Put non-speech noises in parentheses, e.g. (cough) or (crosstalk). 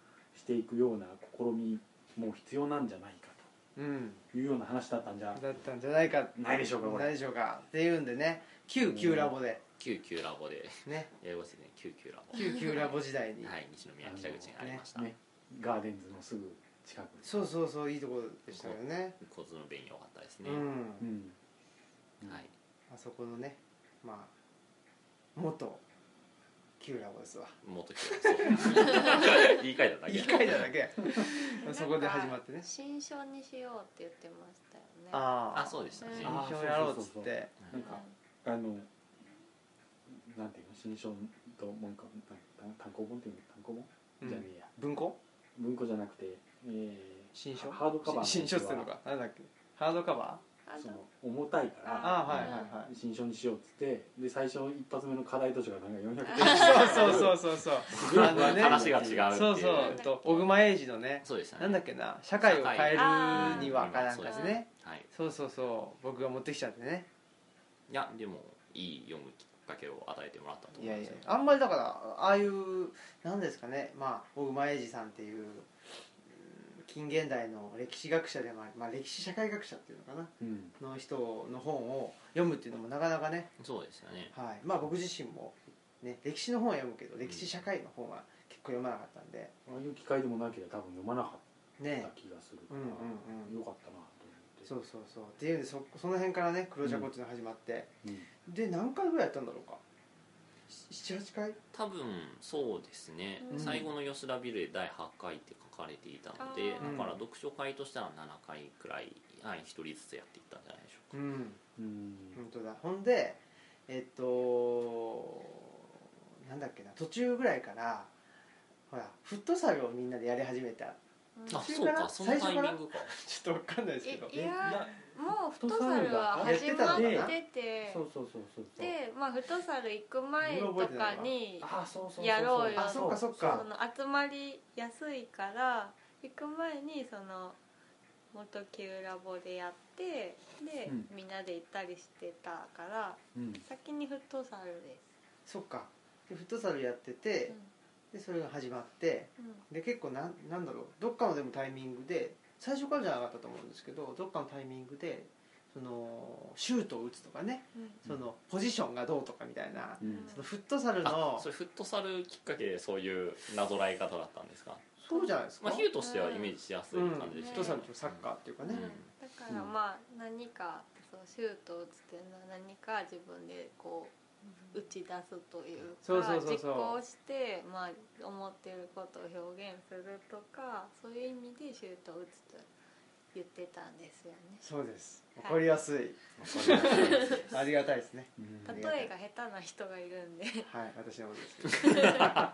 していくような試みも必要なんじゃないかうんというような話だったんじゃだったんじゃないかないでしょうかこれないでしょうかっていうんでね旧旧ラボで99ラボでね英語ですね99ラボ旧旧ラボ時代にはい西宮北口にありましたねガーデンズのすぐ近くそうそうそういいところでしたよね交通の便良かったですねうん、うん、うんはいあそこのねまあ元旧ラボですわもっとそう言い換えただけ言い換えただけ (laughs) そこで始まってね新書にしようって言ってましたよねああそうでしたねうん新書やろうっつってなんかあのなんていうの新書ともう一個単単行本っていうの単行本、うんじゃねえや文庫文庫じゃなくて、えー新書ハードカバーのやつは新書っつってのかなんだっけハードカバあそのの重たいかーらああはいはいはい新書にしようっつってで最初一発目の課題図書がなんか (laughs) 400そうそうそうそうそうそうあのね話が違うっていうそうそうえっと小熊英二のねそうでしたねなんだっけな社会を変えるにはかなんかでそうですねはいそうそうそう僕が持ってきちゃってねいやでもいい読むかけを与えてもらったとい思うやんいですやよあんまりだからああいうなんですかねまあ小熊英二さんっていううん近現代の歴史学者でもあり、まあ、歴史社会学者っていうのかなうんの人の本を読むっていうのもなかなかね、そうですよねはい、まあ僕自身も、ね、歴史の本は読むけど歴史社会の本は結構読まなかったんでああいう機会でもなければ多分読まなかったね気がするかうら、んうんうんよかったなと思ってそうそうそうっていうんでそその辺からね黒ジャコっていうのが始まって、うんで何回ぐらいやったんだろうか78回多分そうですね、うん最後の吉田ビルで第8回って書かれていたのであーだから読書会としては7回くらいはい一人ずつやっていったんじゃないでしょうか、うんうん本当だほんでえっとなんだっけな途中ぐらいからほらフットサルをみんなでやり始めた (laughs) あ途中そうかからそのタイミン最グかちょっとわかんないですけどいやいやもうフットサルは始まっやっててそうそうそうそうそうでまあフットサル行く前とかにあそうそうそうそうやろうよあそっかそっそかの集まりやすいから行く前にその元級ラボでやってで、うんみんなで行ったりしてたからうん先にフットサルでそっかでフットサルやってすて、でそれが始まってうんで結構なんなんだろうどっかのでもタイミングで最初からじゃなかったと思うんですけどどっかのタイミングでそのシュートを打つとかねうんそのポジションがどうとかみたいな、うんそのフットサルあのそれフットサルきっかけでそういうなぞらえ方だったんですか、そうじゃないですか、まあ、比喩としてはイメージしやすいうん、フ感じでッしたトよサねルとサッカーっていうかうね、んだからまあ何かそうシュートを打つっていうのは何か自分でこう打ち出すというかそうそうそうそう実行して、まあ、思ってることを表現するとかそういう意味でシュートを打つと言ってたんですよね。そうですはいわかりやすい、わかりますありがたいですねうんあり例えが下手な人がいるんではい私のこと (laughs) です